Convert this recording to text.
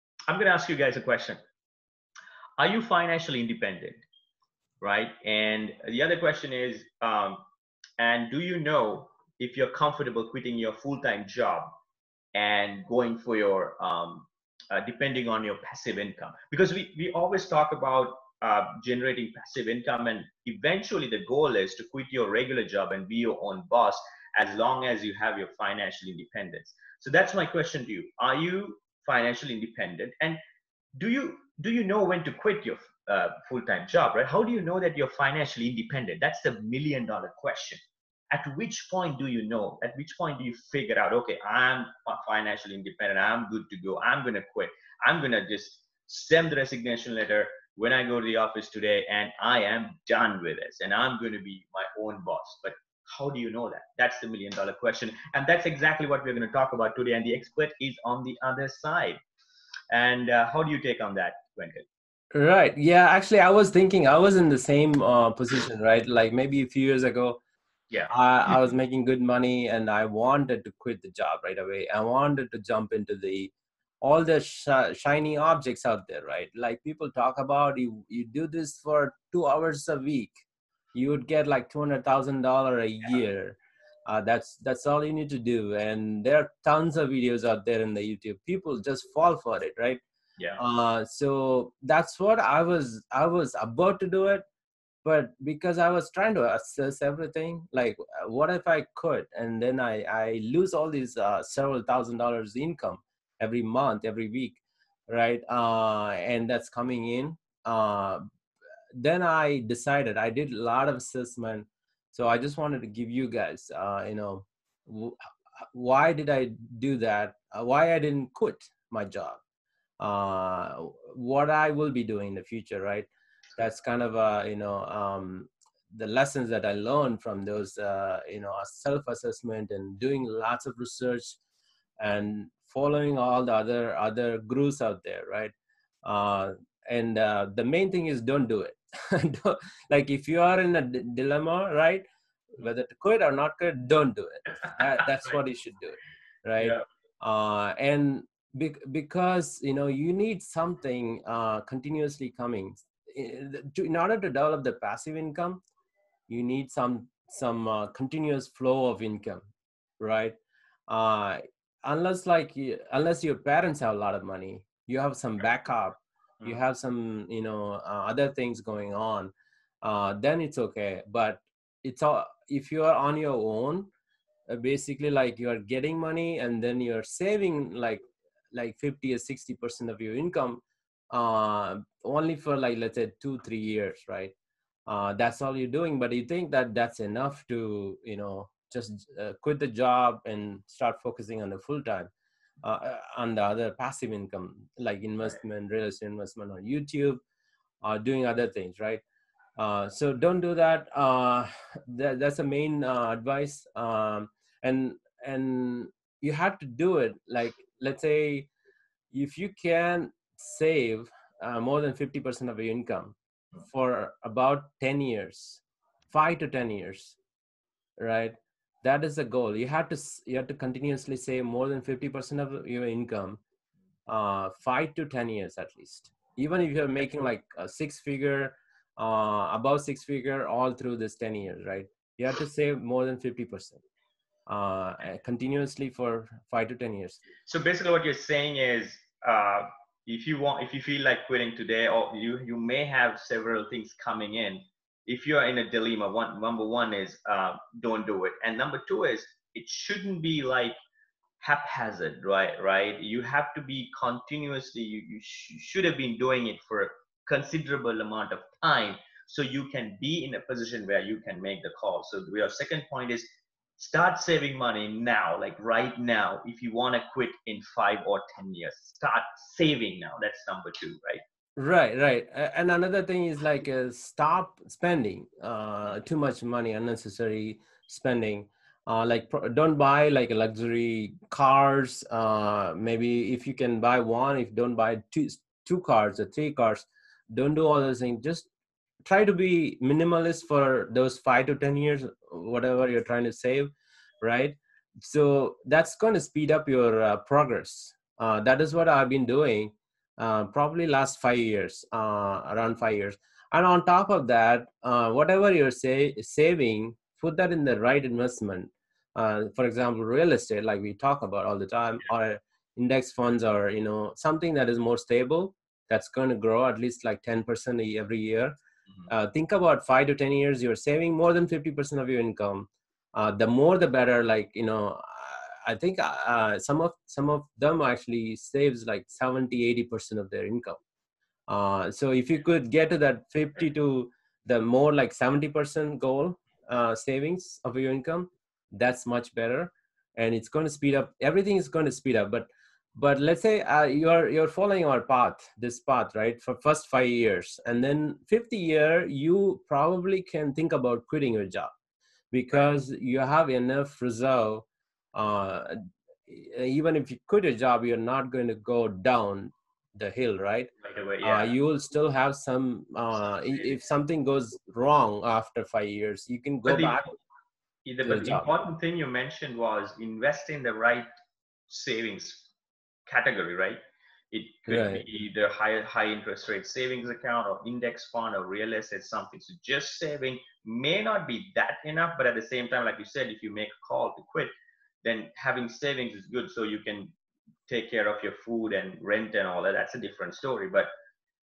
I'm going to ask you guys a question. Are you financially independent? Right. And the other question is, um, and do you know if you're comfortable quitting your full-time job and going for your, um, uh, depending on your passive income? Because we, we always talk about uh, generating passive income and eventually the goal is to quit your regular job and be your own boss as long as you have your financial independence. So that's my question to you. Are you financially independent? And do you do you know when to quit your uh, full-time job, right? How do you know that you're financially independent? That's the million dollar question. At which point do you know? At which point do you figure out, okay, I'm financially independent. I'm good to go. I'm to quit. I'm to just send the resignation letter when I go to the office today and I am done with this and I'm going to be my own boss. But how do you know that? That's the million dollar question. And that's exactly what we're going to talk about today. And the expert is on the other side. And uh, how do you take on that, Quentin? Right. Yeah. Actually, I was thinking I was in the same uh, position, right? Like maybe a few years ago. Yeah. I, I was making good money and I wanted to quit the job right away. I wanted to jump into the all the sh- shiny objects out there, right? Like people talk about you. You do this for two hours a week you would get like two hundred thousand dollar a year. Uh, that's that's all you need to do, and there are tons of videos out there in the YouTube. People just fall for it, right? Yeah. Uh, so that's what I was I was about to do it, but because I was trying to assess everything, like what if I could, and then I I lose all these uh, several thousand dollars income every month, every week, right? Uh, and that's coming in. Uh, then I decided I did a lot of assessment. So I just wanted to give you guys, uh, you know, w- why did I do that? Uh, why I didn't quit my job? Uh, what I will be doing in the future, right? That's kind of uh, you know um, the lessons that I learned from those uh, you know self-assessment and doing lots of research and following all the other other gurus out there, right? Uh, and uh, the main thing is don't do it. Like if you are in a d- dilemma right whether to quit or not quit don't do it. That, that's what you should do right? Yeah. uh, and be- because you know you need something uh, continuously coming. In order to develop the passive income you need some some uh, continuous flow of income right? Uh, unless like unless your parents have a lot of money you have some backup you mm-hmm. have some you know uh, other things going on uh, then it's okay. But it's all if you are on your own uh, basically like you are getting money and then you're saving like like 50 or 60 percent of your income uh, only for like let's say two three years right? Uh, that's all you're doing but you think that that's enough to you know just uh, quit the job and start focusing on the full time uh, uh, on the other passive income like investment, real estate investment on YouTube, uh, doing other things, right? Uh, so don't do that. Uh, that that's the main uh, advice. Um, and and you have to do it. Like let's say, if you can save uh, more than fifty percent of your income for about ten years, five to ten years, right? That is the goal. You have to you have to continuously save more than 50% of your income uh, five to 10 years at least. Even if you're making like a six figure uh, above six figure all through this 10 years right? You have to save more than 50% uh, continuously for five to 10 years. So basically what you're saying is uh, if you want if you feel like quitting today or you you may have several things coming in if you're in a dilemma, one number one is uh, don't do it, and number two is it shouldn't be like haphazard, right? Right? You have to be continuously. You, you sh- should have been doing it for a considerable amount of time, so you can be in a position where you can make the call. So your second point is start saving money now, like right now. If you want to quit in five or ten years, start saving now. That's number two, right? Right right and another thing is like uh, stop spending uh, too much money unnecessary spending. Uh, like don't buy like luxury cars uh, maybe if you can buy one if don't buy two two cars or three cars don't do all those things. Just try to be minimalist for those five to ten years whatever you're trying to save right? So that's going to speed up your uh, progress. Uh, that is what i've been doing uh, probably last five years uh, around five years. And on top of that uh, whatever you're say, saving put that in the right investment. Uh, for example real estate like we talk about all the time or index funds or you know something that is more stable that's going to grow at least like 10% every year. Mm-hmm. uh, think about five to 10 years you're saving more than 50% of your income. Uh, the more the better like you know i think uh, some of some of them actually saves like 70 80% of their income. Uh, so if you could get to that 50 to the more like 70% goal uh, savings of your income that's much better. And it's going to speed up everything is going to speed up but but let's say uh, you're you're following our path this path right for first five years. And then 50 year you probably can think about quitting your job because you have enough reserve uh, even if you quit a job you're not going to go down the hill right, right away, yeah. uh, you will still have some uh, if something goes wrong after five years you can go but back the, the, the important thing you mentioned was invest in the right savings category right it could right. be either high high interest rate savings account or index fund or real estate something so just saving may not be that enough but at the same time like you said if you make a call to quit then having savings is good so you can take care of your food and rent and all that that's a different story but